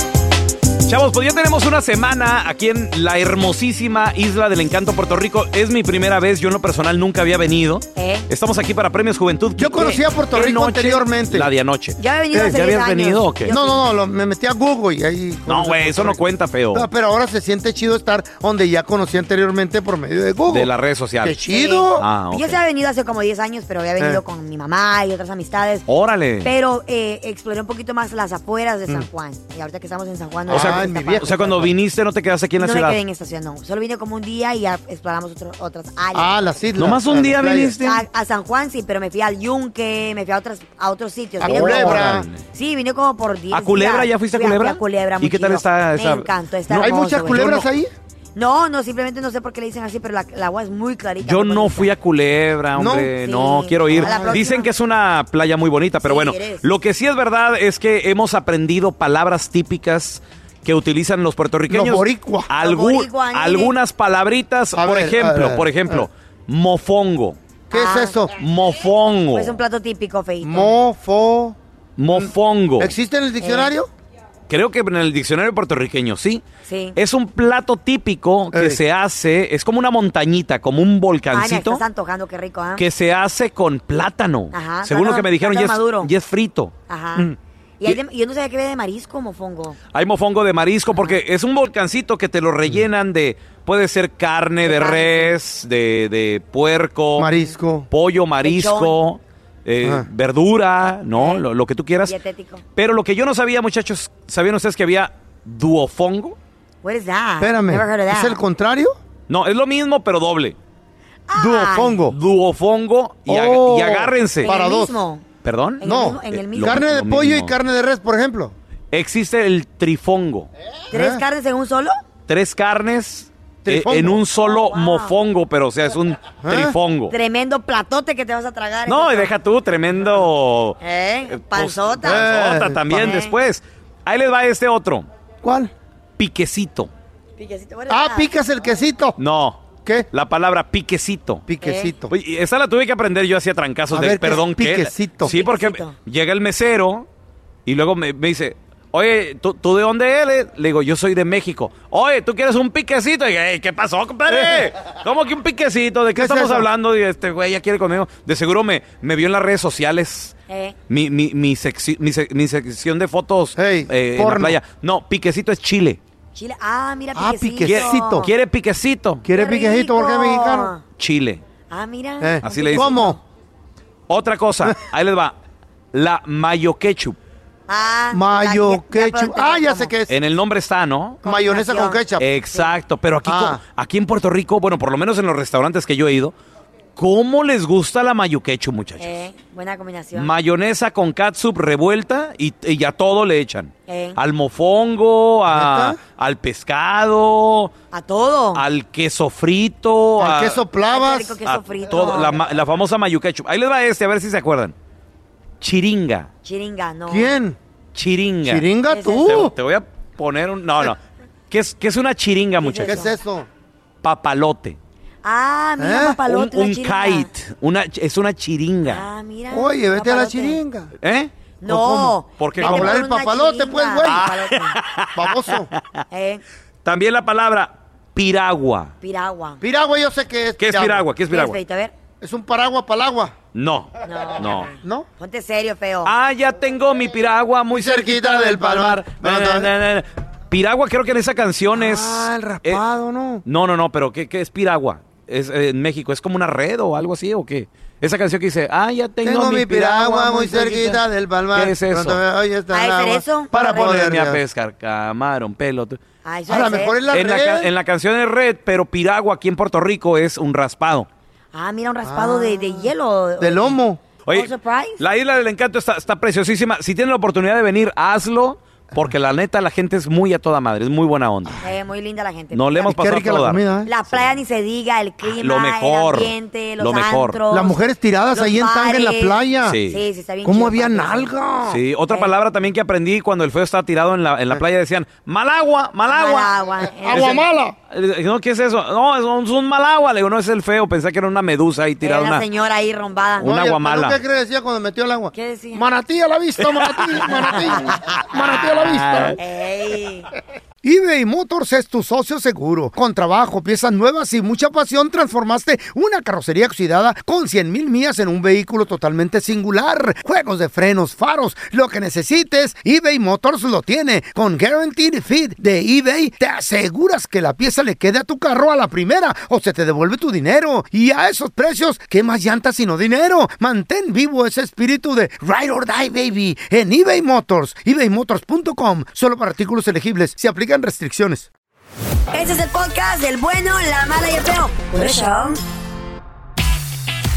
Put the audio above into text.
Chavos, pues ya tenemos una semana aquí en la hermosísima isla del encanto Puerto Rico. Es mi primera vez, yo en lo personal nunca había venido. ¿Eh? Estamos aquí para Premios Juventud. Yo conocí a Puerto ¿Qué Rico anteriormente. La de anoche. Yo he venido Eh, hace ¿Ya 10 habías años. venido o qué? Yo- No, no, no, lo- me metí a Google y ahí. No, güey, eso no cuenta, feo. No, pero ahora se siente chido estar donde ya conocí anteriormente por medio de Google. De las redes ¡Qué sociales. chido! Ah, ok. Yo se había venido hace como 10 años, pero había venido Eh. con mi mamá y otras amistades. Órale. Pero eh, exploré un poquito más las afueras de San Juan. Y ahorita que estamos en San Juan, no O nos sea, vamos a en mi escapar. viejo. O sea, cuando viniste no te quedaste aquí en la no ciudad. me quedé en esta ciudad, no. Solo vine como un día y ya exploramos otro- otras áreas. Ah, las islas. Nomás un Ah, día la playa. viniste. A, a San Juan sí, pero me fui al Yunque, me fui a otras a otros sitios. A Vine como- Culebra. sí, vine como por 10 ¿A Culebra? días. ¿Ya fuiste a Fui Culebra? fui a Culebra, ¿Y muy qué tal chido. está esa- Me encantó, está ¿No hay hermoso, muchas güey. culebras Yo no- ahí? No, no, simplemente no sé por qué le dicen así, pero la, la agua es muy clarita. Yo muy no bonita. fui a Culebra, hombre. No. No, Sí. quiero ir. A la próxima. Dicen que es una playa muy bonita, pero Sí, bueno, eres. lo que sí es verdad es que hemos aprendido palabras típicas que utilizan los puertorriqueños. Los boricua. Algu- Los boricua, ándale. algunas palabritas, A por ver, ejemplo, a ver, por a ejemplo, mofongo, ¿Qué Ah. es eso? mofongo, Pues es un plato típico, feito. Mofo. mofongo. Eh, ¿Existe en el diccionario? Creo que en el diccionario puertorriqueño, sí. Sí. Es un plato típico que Ey. se hace, es como una montañita, como un Ay, me volcancito. Ah, estás antojando, qué rico, ¿ah? que se hace con plátano. Ajá, Según lo plátano- que me dijeron, ya plátano maduro. Ah. es, ya es frito. Mm. Ajá. Y hay de- yo no sabía que había de marisco, mofongo. Hay mofongo de marisco porque es un volcancito que te lo rellenan de, puede ser carne De de carne. res, de, de puerco, Marisco. pollo, marisco, eh, Ajá. verdura, ¿no? Lo, lo que tú quieras. Dietético. Pero lo que yo no sabía, muchachos, ¿sabían ustedes que había duofongo? What is that? Ah, Espérame. Never heard of ¿Es that. el contrario? No, es lo mismo, pero doble. Ay, Duofongo. Duofongo y, aga- Oh. y agárrense. en Para el dos. mismo. ¿Perdón? En el No. mismo- en el Eh, mismo. Carne de Lo pollo y mismo. carne de res, por ejemplo. Existe el trifongo. ¿Tres Ah. carnes en un solo? tres carnes eh, Trifongo. ¿Eh? en un solo Oh, wow. mofongo, pero o sea, es un trifongo. Tremendo platote que te vas a tragar. No, y entonces. deja tú, tremendo... ¿Eh? pues, Panzota. panzota Eh, también pa- después. Ahí les va este otro, ¿Cuál? piquecito. Piquecito, what is Ah, that? picas el quesito. No, ¿Qué? la palabra piquecito. Piquecito. Oye, y esa la tuve que aprender yo hacía trancazos A de ver, ¿qué es perdón que piquecito? Sí, porque Piquecito. llega el mesero y luego me, me dice, Oye, ¿tú, tú de dónde eres? Le digo, yo soy de México. Oye, ¿tú quieres un piquecito? Y, "Ey, ¿qué pasó, compadre? ¿Cómo que un piquecito? ¿De qué, ¿Qué es estamos eso? hablando? Y este güey ya quiere conmigo. De seguro me, me vio en las redes sociales. Eh. Mi, mi, mi, secci- mi, sec- mi sección de fotos Hey, eh, en la porno. playa. No, piquecito es Chile. Chile. Ah, mira, Ah, piquecito. piquecito. ¿Quiere piquecito? ¿Quieres Qué piquecito porque es rico. mexicano? Chile. Ah, mira. Eh, Así le dicen. ¿Cómo? Otra cosa, ahí les va. La mayo ketchup. Ah, la- Mayo, ya- ya puedo ketchup. Ah, entender ya cómo. sé qué es. En el nombre está, ¿no? Mayonesa con ketchup. Exacto, pero aquí, Ah. co- aquí en Puerto Rico, bueno, por lo menos en los restaurantes que yo he ido, ¿cómo les gusta la mayo ketchup, muchachos? Eh, buena combinación. Mayonesa con catsup revuelta y, y a todo le echan. Eh. Al mofongo, a- ¿Neta? al pescado, a todo. al queso frito, Al a- queso Ay, qué plavas. rico queso frito. todo, la, ma- la famosa mayo ketchup. Ahí les va este, a ver si se acuerdan. Chiringa, Chiringa, no. ¿Quién? chiringa. ¿Chiringa ¿Qué es Te, tú? te voy a poner un... No, no. ¿Qué es, qué es una chiringa, ¿Qué es ¿Qué muchachos? es eso? Papalote. Ah, mira, ¿Eh? papalote, un una un chiringa. kite. Una, es una chiringa. Ah, mira. Oye, vete a la papalote. chiringa. ¿Eh? ¿O No. cómo? ¿Por qué? vete ¿Cómo? Hablar el una papalote, chiringa, pues, güey. papalote. Baboso. Eh, También la palabra piragua. piragua. Piragua, yo sé que es. ¿Qué es piragua? ¿Qué es piragua? Espérate, A ver, Es un paraguas para el agua, No. No. No. ¿no? ponte serio, feo. Ah, ya tengo mi piragua muy cerquita del palmar. No, Na, no, na, na, na. Piragua creo que en esa canción es... Ah, el eh, raspado, ¿no? no, no, no, pero ¿qué, qué es piragua? Es, eh, en México, ¿es como una red o algo así o qué? Esa canción que dice, ah, ya tengo, Tengo mi piragua muy cerquita del palmar. ¿Qué es Pronto eso? me- hoy está Ah, el ¿es agua eso? Para Para ponerme a río. pescar camarón, pelote. Ay, ah, eso A lo debe mejor es ser. la en, la, red. ca- en la canción es red, pero piragua aquí en Puerto Rico es un raspado. Ah, mira, un raspado de, de Ah. hielo. De lomo. Oye, Oh, surprise. la isla del encanto está, está preciosísima. Si tienen la oportunidad de venir, hazlo, porque la neta la gente es muy a toda madre, es muy buena onda. Eh, muy linda la gente. No le hemos Y Qué pasado a rica todo la dar. comida, ¿eh? La playa ni se diga, el clima, lo mejor, el ambiente, los lo mejor. antros, Las mujeres tiradas los ahí en tanga en la bares. playa. Sí. Sí, sí, está bien. ¿Cómo chido, había padre. nalga? Eh. Sí, otra Eh. palabra también que aprendí cuando el feo estaba tirado en la, en la playa decían, mal agua, mal agua. Mal agua. Agua Eh, mala. Eh, No, ¿qué es eso? No, es un, es un mal agua. Le digo, no, es el feo. Pensé que era una medusa ahí tirada. Era una una- señora ahí rombada. Un Oye, agua ¿pero mala. ¿Qué crees decía cuando metió el agua? ¿Qué decía? Manatí a la vista, manatí, manatí, manatí a la vista. Ey. eBay Motors es tu socio seguro. Con trabajo, piezas nuevas y mucha pasión, transformaste una carrocería oxidada con 100.000 mil millas en un vehículo totalmente singular. Juegos de frenos, faros, lo que necesites, eBay Motors lo tiene. Con Guaranteed Fit de eBay, te aseguras que la pieza le quede a tu carro a la primera o se te devuelve tu dinero. Y a esos precios, ¿qué más llantas sino dinero? Mantén vivo ese espíritu de Ride or Die, baby, en eBay Motors. ebaymotors.com. Solo para artículos elegibles. Se aplican restricciones. Este es el podcast del bueno, la mala y el feo. Por eso.